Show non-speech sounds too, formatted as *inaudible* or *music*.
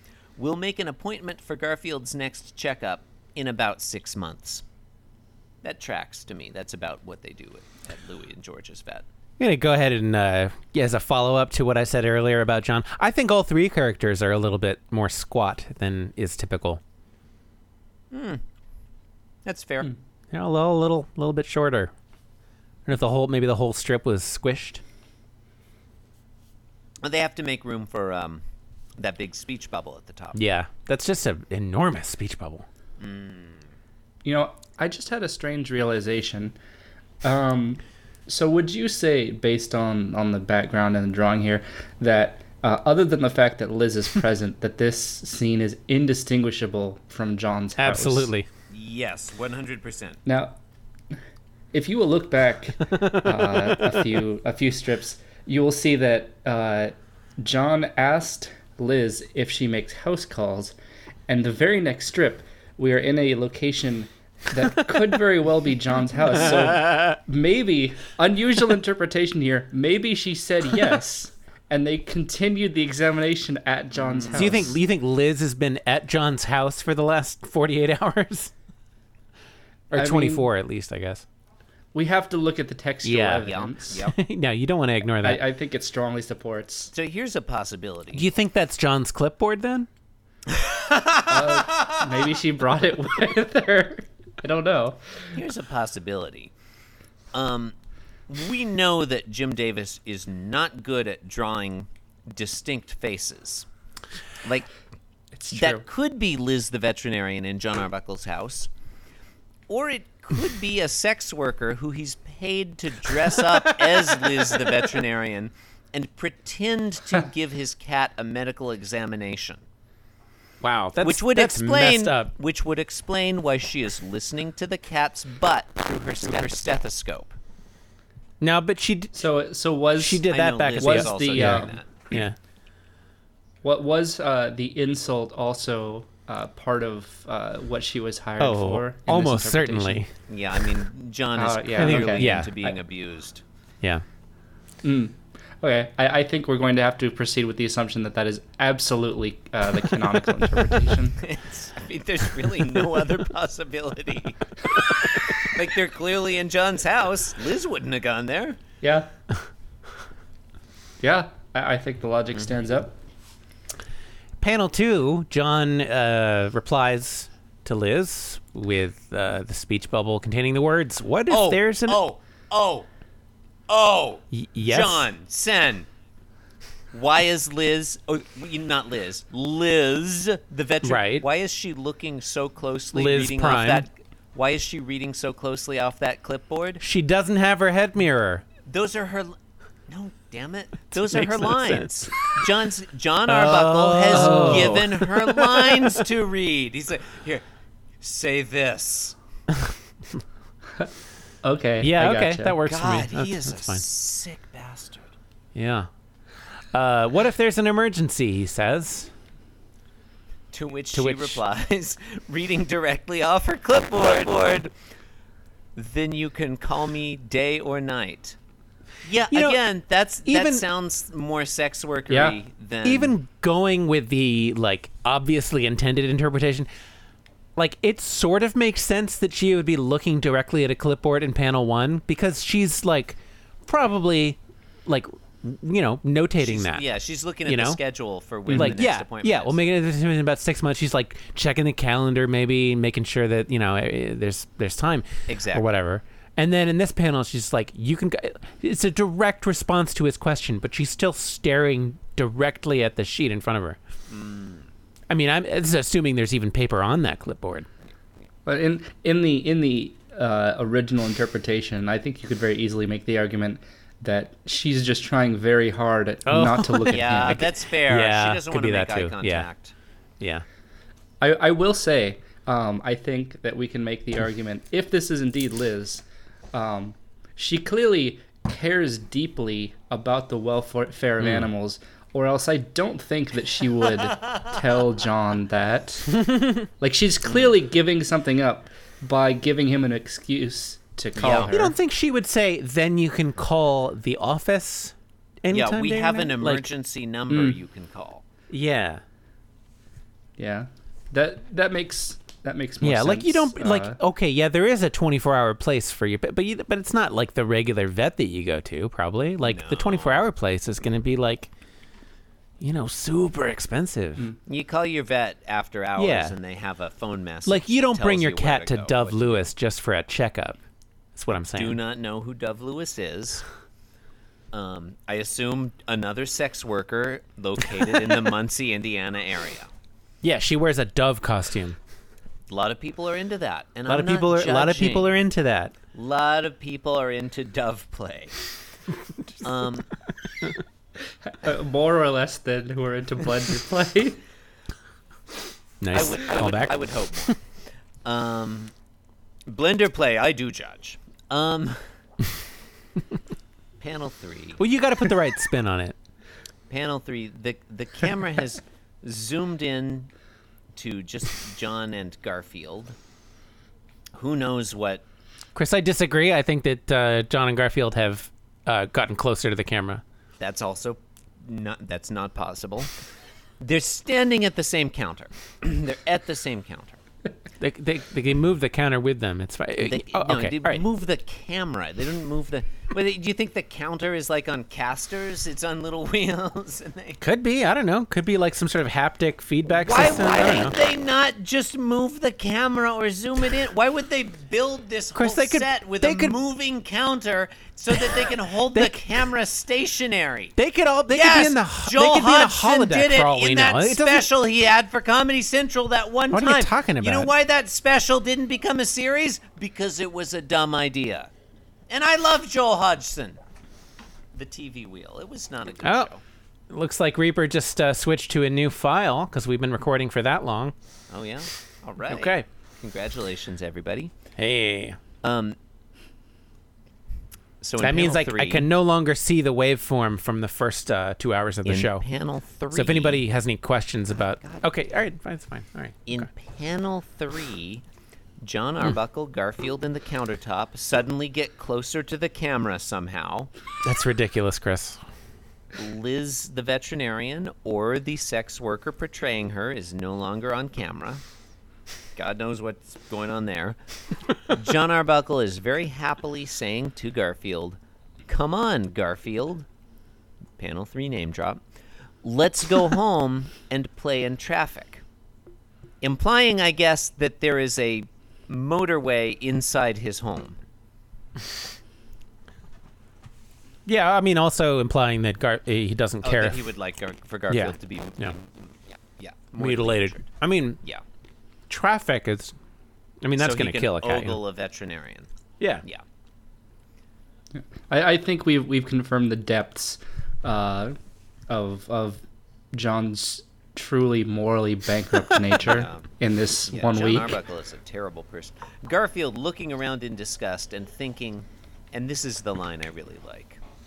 We'll make an appointment for Garfield's next checkup in about six months. That tracks to me. That's about what they do at, at Louis and George's vet. I'm gonna go ahead and uh, yeah, as a follow up to what I said earlier about John, I think all three characters are a little bit more squat than is typical. That's fair. They're all a little, little bit shorter. And if the whole, maybe the whole strip was squished. Well, they have to make room for um, that big speech bubble at the top. Yeah, that's just an enormous speech bubble. You know, I just had a strange realization. Um, so, would you say, based on on the background and the drawing here, that uh, other than the fact that Liz is present, that this scene is indistinguishable from John's house? Absolutely. Yes, 100%. Now, if you will look back uh, a few a few strips, you will see that uh, John asked Liz if she makes house calls, and the very next strip, we are in a location that could very well be John's house. So maybe unusual interpretation here. Maybe she said yes. And they continued the examination at John's house. Do you think you think Liz has been at John's house for the last 48 *laughs* hours? I or mean- 24 at least, I guess. we have to look at the textual Yeah. Yeah. Yep. evidence? *laughs* yep. no, you don't want to ignore that. I, I think it strongly supports. So here's a possibility. Do you think that's John's clipboard then? Maybe she brought it *laughs* with her. I don't know. Here's a possibility. Um, we know that Jim Davis is not good at drawing distinct faces. Like, It's that could be Liz the veterinarian in John Arbuckle's house, or it could be a sex worker who he's paid to dress up as Liz the veterinarian and pretend to give his cat a medical examination, Wow, that's which would that's explain messed up. which would explain why she is listening to the cat's butt through her, steth- her stethoscope. No, but she d- So so was she did I that know back Liz at is the also the, doing um, that. yeah. what was uh, the insult also uh, part of uh, what she was hired for? Oh, in this almost interpretation? certainly. Yeah, I mean John is Uh, yeah, clearly okay. into Yeah. being abused. Yeah. Okay, I, I think we're going to have to proceed with the assumption that that is absolutely uh, the *laughs* canonical interpretation. It's, *laughs* I mean, there's really no *laughs* other possibility. like they're clearly in John's house. Liz wouldn't have gone there. *laughs* Yeah. Yeah, I, I think the Mm-hmm. logic stands up. Panel two, John uh, replies to Liz with uh, the speech bubble containing the words, What if Oh, there's an. oh, oh, oh. Y- yes? John, Sen. Why is Liz? Oh, you- not Liz. Liz, the veteran. Right. Why is she looking so closely? Liz reading Prime. Off that, why is she reading so closely off that clipboard? She doesn't have her head mirror. Those are her. l- No, damn it. Those are makes her no lines. John's John Arbuckle Oh. has given her lines to read. He's like, here, say this. Okay. I Yeah, okay. gotcha. That works God, for me. he That's, is a that's fine. sick bastard. Yeah. Uh, what if there's an emergency? He says. To which To she which- *laughs* replies, reading directly off her clipboard. Then you can call me day or night. Yeah, You know, again, that's even- that sounds more sex workery Yeah. than Even going with the like obviously intended interpretation, like it sort of makes sense that she would be looking directly at a clipboard in panel one because she's like probably like you know notating she's- that. Yeah, she's looking at you the know? schedule for when Like the next yeah, appointment. yeah. is. We'll make it a decision in about six months. She's like checking the calendar, maybe making sure that you know eh, there's there's time, Exactly. or whatever. And then in this panel, she's like, "You can." go- It's a direct response to his question, but she's still staring directly at the sheet in front of her. Mm. I mean, I'm this is assuming there's even paper on that clipboard. But in in the in the uh, original interpretation, I think you could very easily make the argument that she's just trying very hard *laughs* at Oh. not to look at Yeah, him. that's fair. Yeah, she doesn't could want to be make that eye too. contact. Yeah. Yeah. I, I will say, um, I think that we can make the argument if this is indeed Liz, um, she clearly cares deeply about the welfare of Hmm. animals, or else I don't think that she *laughs* would tell John that. like she's clearly giving something up by giving him an excuse to call Yeah. her. You don't think she would say, "Then you can call the office." Anytime Yeah, we day or have an night?" Like, emergency number mm. you can call. yeah. Yeah, that that makes that makes more yeah sense. like you don't uh, like okay yeah there is a 24 hour place for you but but, you, but it's not like the regular vet that you go to probably like the 24 hour place is going to be like you know super expensive You call your vet after hours, Yeah. and they have a phone message. like you don't that bring tells your you where cat to go, dove but lewis just for a checkup that's what i'm saying Do not know who Dove Lewis is. Um, I assume another sex worker located *laughs* in the Muncie, Indiana area. yeah she wears a dove costume A lot of people are into that, and a lot of people are a lot of people are into that A lot of people are into dove play. um, uh, more or less than who are into blood to *laughs* play. nice I would, callback I would hope. more. um, blender play, I do judge. Um, *laughs* panel three. well you got to put the right spin on it Panel three. The the camera has zoomed in to just John and Garfield. Who knows what? chris i disagree i think that uh, john and garfield have uh, gotten closer to the camera That's also not. That's not possible. They're standing at the same counter. *clears throat* They're at the same counter. They, they, they can move the counter with them. It's fine. They, oh, no, okay. they All right. move the camera. They didn't move the. Well, they, do you think the counter is like on casters? It's on little *laughs* wheels, and they. Could be. I don't know. Could be like some sort of haptic feedback *laughs* Why system. I don't would know. they not just move the camera or zoom it in? Why would they build this course, whole they could- set with they a could- moving counter so that *laughs* they can hold the camera stationary? They could all. They could yes, be in the. h- Joel they could Hodgson be in a holodeck did it for all in we that know. It doesn't- special he had for Comedy Central that one What are time. you talking You know about? why that special didn't become a series? Because it was a dumb idea. And I love Joel Hodgson. The TV wheel. It was not a good Oh. show. Looks like Reaper just uh, switched to a new file because we've been recording for that long. Oh yeah. All right. Okay. Congratulations, everybody. Hey. Um. So in That means panel I, three, I can no longer see the waveform from the first uh, two hours of the in show. Panel three. Oh So if anybody has any questions about. Okay. All right. Fine. It's fine. All right. in panel three, John Hmm. Arbuckle, Garfield, and the countertop suddenly get closer to the camera somehow. That's ridiculous, Chris. Liz the veterinarian or the sex worker portraying her is no longer on camera. God knows what's going on there. *laughs* John Arbuckle is very happily saying to Garfield, Come on, Garfield. Panel 3 name drop. Let's *laughs* go home and play in traffic. Implying, I guess, that there is a motorway inside his home. Yeah, I mean, also implying that Gar- eh, he doesn't Oh, care that if he would like Gar- for Garfield to be yeah. yeah, yeah, more than mutilated. injured. I mean, Yeah. traffic is. I mean, that's So he going to can kill a cat. you know? Ogle a veterinarian. Yeah. Yeah. I, I think we've we've confirmed the depths uh, of of John's truly morally *laughs* bankrupt nature in this Yeah, one John week. Arbuckle is a terrible person. Garfield looking around in disgust and thinking, and this is the line I really like.